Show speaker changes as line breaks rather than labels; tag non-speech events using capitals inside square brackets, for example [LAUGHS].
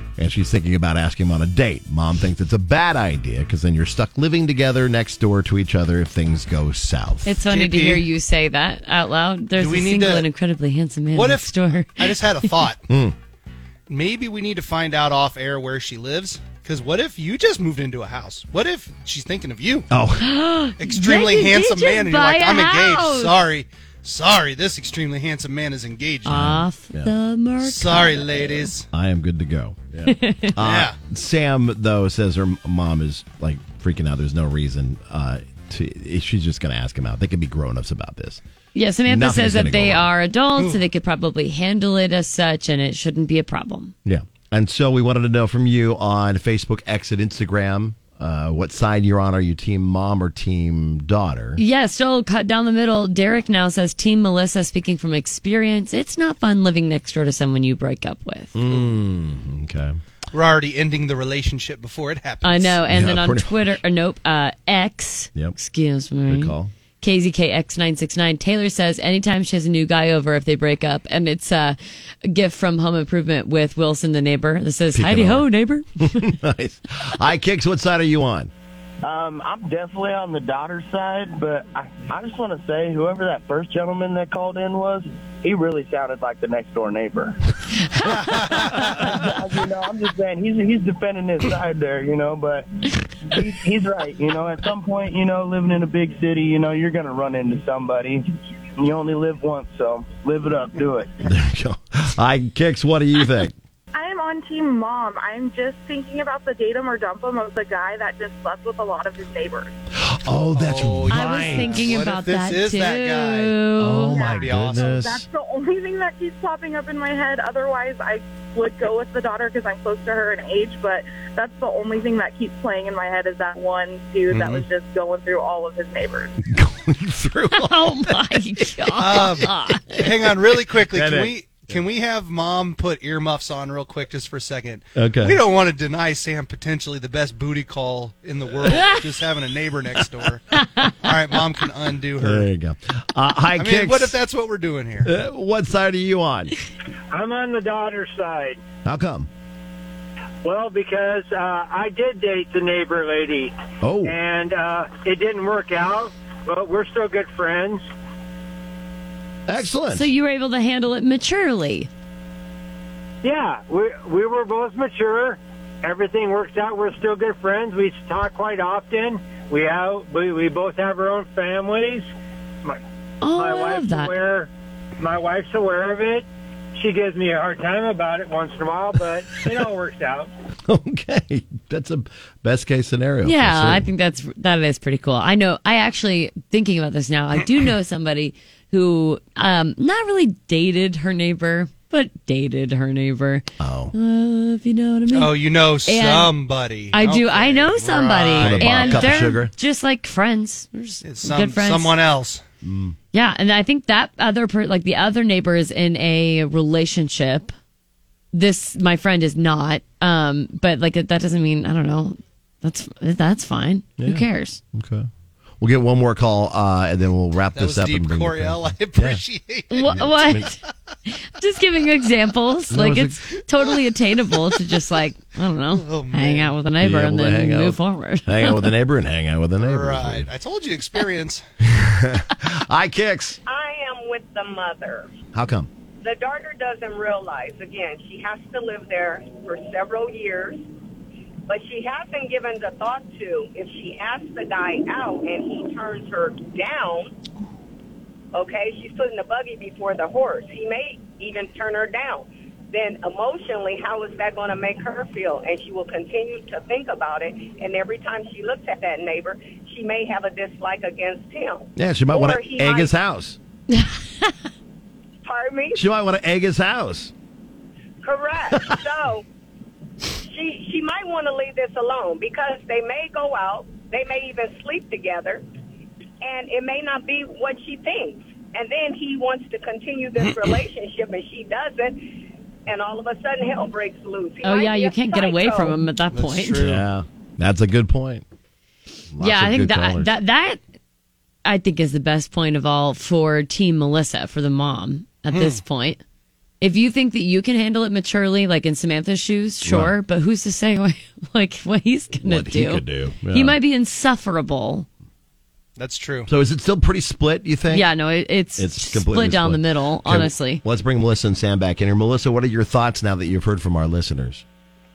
And she's thinking about asking him on a date. Mom thinks it's a bad idea because then you're stuck living together next door to each other if things go south.
It's funny to
JP.
hear you say that out loud. There's
Do we
a
need
single
to-
and incredibly handsome man
What if
next door. [LAUGHS]
I just had a thought?
Mm.
Maybe we need to find out off air where she lives. Because what if you just moved into a house? What if she's thinking of you?
Oh.
extremely
Yeah, you did
handsome
just
man, and you're like,
buy a
I'm
house."
engaged. Sorry, sorry, this extremely handsome man is engaged.
Off Yeah. the
mark.
Sorry, ladies.
[LAUGHS] I am good to go.
Yeah.
Uh, [LAUGHS] Sam though says her mom is like freaking out. There's no reason. Uh, to, she's just going to ask him out. They could be grown ups about this.
Yeah, Samantha
Nothing's
says
gonna
that
go
they
wrong.
are adults, so they could probably handle it as such, and it shouldn't be a problem.
Yeah. And so we wanted to know from you on Facebook, X, and Instagram, uh, what side you're on. Are you team mom or team daughter?
Yeah, still cut down the middle. Derek now says, Team Melissa, speaking from experience, it's not fun living next door to someone you break up with.
Mm, okay.
We're already ending the relationship before it happens.
I know. And then on
Twitter.
Twitter, or nope, uh, X.
Yep.
Excuse me.
Good call. [LAUGHS]
KZKX969. Taylor says anytime she has a new guy over, if they break up, and it's uh, a gift from Home Improvement with Wilson, the neighbor. That says,
Peeking
Heidi ho,
over. [LAUGHS]
neighbor.
nice. Hi, Kicks. What side are you on? [LAUGHS]
Um, I'm definitely on the daughter's side, but I, I just want to say whoever that first gentleman that called in was, he really sounded like the next door neighbor. [LAUGHS] you know, I'm just saying he's he's defending his side there, you know, but he's, he's right. You know, at some point, you know, living in a big city, you know, you're gonna run into somebody. You only live once, so live it up, do it.
There you go. Hi, Kicks. What do you think?
I'm on team mom. I'm just thinking about the date him or dump him of the guy that just slept with a lot of his neighbors.
[LAUGHS] Oh, [LAUGHS] that's right.
I was thinking
What if
about
this
that
is
too.
that guy?
Oh, my
That'd be awesome.
goodness.
That's the only thing that keeps popping up in my head. Otherwise, I would go with the daughter because I'm close to her in age, but that's the only thing that keeps playing in my head is that one dude that
Mhm.
was just going through all of his neighbors.
through. [LAUGHS]
oh my
[LAUGHS]
[LAUGHS]
Um, hang on, really quickly. Can we Can we have mom put earmuffs on real quick just for a second?
Okay.
We don't want to deny Sam potentially the best booty call in the world, just having a neighbor next door. All right, mom can undo her.
There you go. Uh, hi,
I mean,
Kicks.
what if that's what we're doing here?
Uh, what side are you on?
I'm on the daughter's side.
How come?
Well, because uh, I did date the neighbor lady.
Oh.
And uh, it didn't work out, but we're still good friends.
Excellent.
So you were able to handle it maturely.
Yeah, we we were both mature. Everything works out. We're still good friends. We talk quite often. We out. We, we both have our own families. My,
oh,
my
I
wife's
love that.
aware. My wife's aware of it. She gives me a hard time about it once in a while, but it all works out.
[LAUGHS] Okay, that's a best case scenario.
Yeah,
for
I
sure.
think that's that is pretty cool. I know. I actually thinking about this now. I do know somebody who um not really dated her neighbor, but dated her neighbor.
Oh,
uh, if you know what I mean.
[LAUGHS] Oh, you know
And
somebody.
I do. I know
Okay,
somebody,
right. With a
and
cup of
they're
sugar.
just like friends. We're just
Some,
good friends.
Someone else.
Yeah, and I think that other per- like the other neighbor is in a relationship. This my friend is not. Um, but like that doesn't mean I don't know. That's that's fine. Who
Yeah.
cares?
Okay. We'll get one more call, uh, and then we'll wrap
That
this
was
up.
deep,
and bring it
Coriel.
back.
I appreciate
What? what? [LAUGHS] just giving examples.
No,
like
it's
it's totally attainable to just like I don't know, hang out with a neighbor
Be
and
able to
then
hang out
move
with-
forward.
hang out with a neighbor and hang out with a neighbor.
Right. I told you experience.
I kicks.
I am with the mother.
How come?
The daughter doesn't realize, again, she has to live there for several years, but she hasn't given the thought to if she asks the guy out and he turns her down, okay, she's putting the buggy before the horse. He may even turn her down. Then emotionally, how is that going to make her feel? And she will continue to think about it. And every time she looks at that neighbor, she may have a dislike against him.
Yeah, she might want to
Or he
egg
might-
his house.
Pardon me?
She might want to egg his house.
Correct. so she she might want to leave this alone because they may go out, they may even sleep together, and it may not be what she thinks. And then he wants to continue
[CLEARS THROAT]
this relationship, and she doesn't. And all of a sudden, hell breaks loose.
[LAUGHS]
He
Oh
might
yeah,
be
you
a
can't get away
psycho.
from him at that point.
Yeah, that's a good point. Lots
[LAUGHS] yeah,
of
I think
good
that
callers.
that that I think is the best point of all for Team Melissa for the mom at
Hmm.
this point. If you think that you can handle it maturely, like in Samantha's shoes, sure, but who's to say [LAUGHS] what, like what he's gonna
What
do?
he could do, yeah.
He might be insufferable.
That's true.
So is it still pretty split? You think?
Yeah, no, it, it's,
completely
split down the middle.
Okay,
Honestly,
well, let's bring Melissa and Sam back in here. Melissa, what are your thoughts now that you've heard from our listeners?